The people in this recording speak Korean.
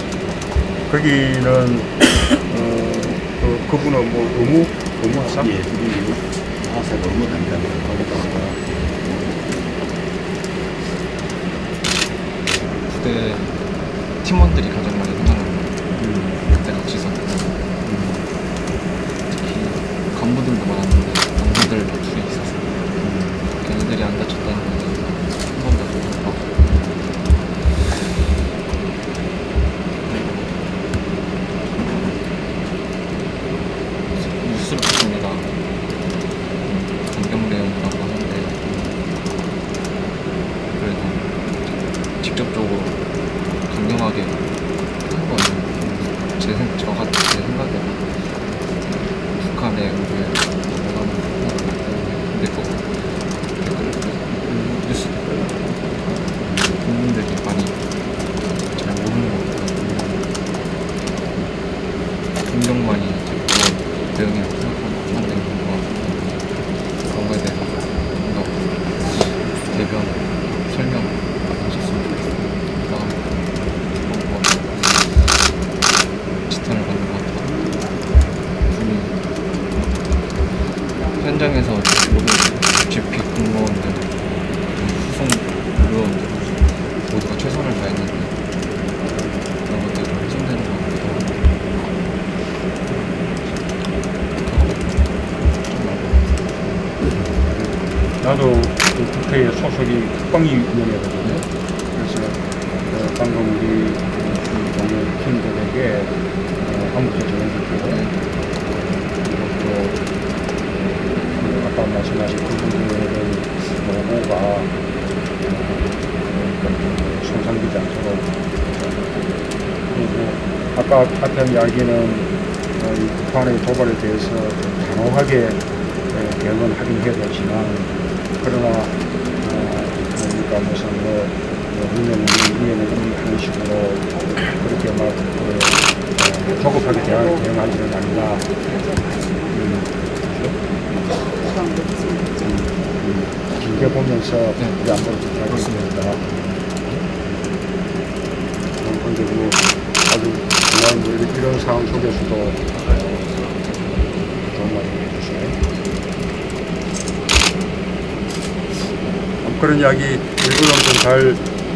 거기는 어, 그, 그분은 뭐 의무 의무 하사? 예, 하사 너무 간단해요. 거기다가 부대 팀원들이 가장 많이 생각나는 그때 같이 있었고 특히 간부들도 많았는데 간부들 둘이 있었어요 걔네들이 안 다쳤다는 거는 한 번도 못 봤고 그리고 뉴스를 봤습니다 강경대원이라고 하는데 그래도 직접적으로 강경하게 하는 거는 제, 생, 저 같은 제 생각에는 북한의 의도에 넘어가는 거기 때문에 근데 또 댓글 그 뉴스 댓글 국민들이 많이 잘 모르는 것 같아요 긍정만이 이제 그런 대응이라고 생각하면 안 되는 것 같고 그런 거에 대해서 좀더 대변 설명 하셨으면 좋겠습니다. 뭐 지탄을 받는 것 같아요. 분이 현장에서 모든 GP 공무원들, 수송 의료원들 모두가 최선을 다했는데 그런 것들이 좀 훼손되는 것 같기도 하고 나도 그 국회에 소속이 국방위원회거든요. 그래서 어, 방금 우리 그 동료 팀들에게 어, 한국도 전해줬고 그리고 또그 아까 말씀하신 그분들의 노고가 어, 그러니까 손상되지 않도록 그리고 아까 앞에 이야기는 어, 이 북한의 도발에 대해서 좀 단호하게 예, 대응은 하긴 해야 되지만 그러나 어, 그러니까 무슨 뭐 위에는 위에는 이 하는 식으로 그렇게 막 그, 어, 조급하게 대응, 대응하지는 않나 음, 그런 거 있으면 음, 길게 보면서 우리 안보를 좀 하겠습니다. 근데 뭐 아주 이런- 이런 상황 속에서도 어, 좋은 말씀 해주시네. 그런 이야기 일부러 좀잘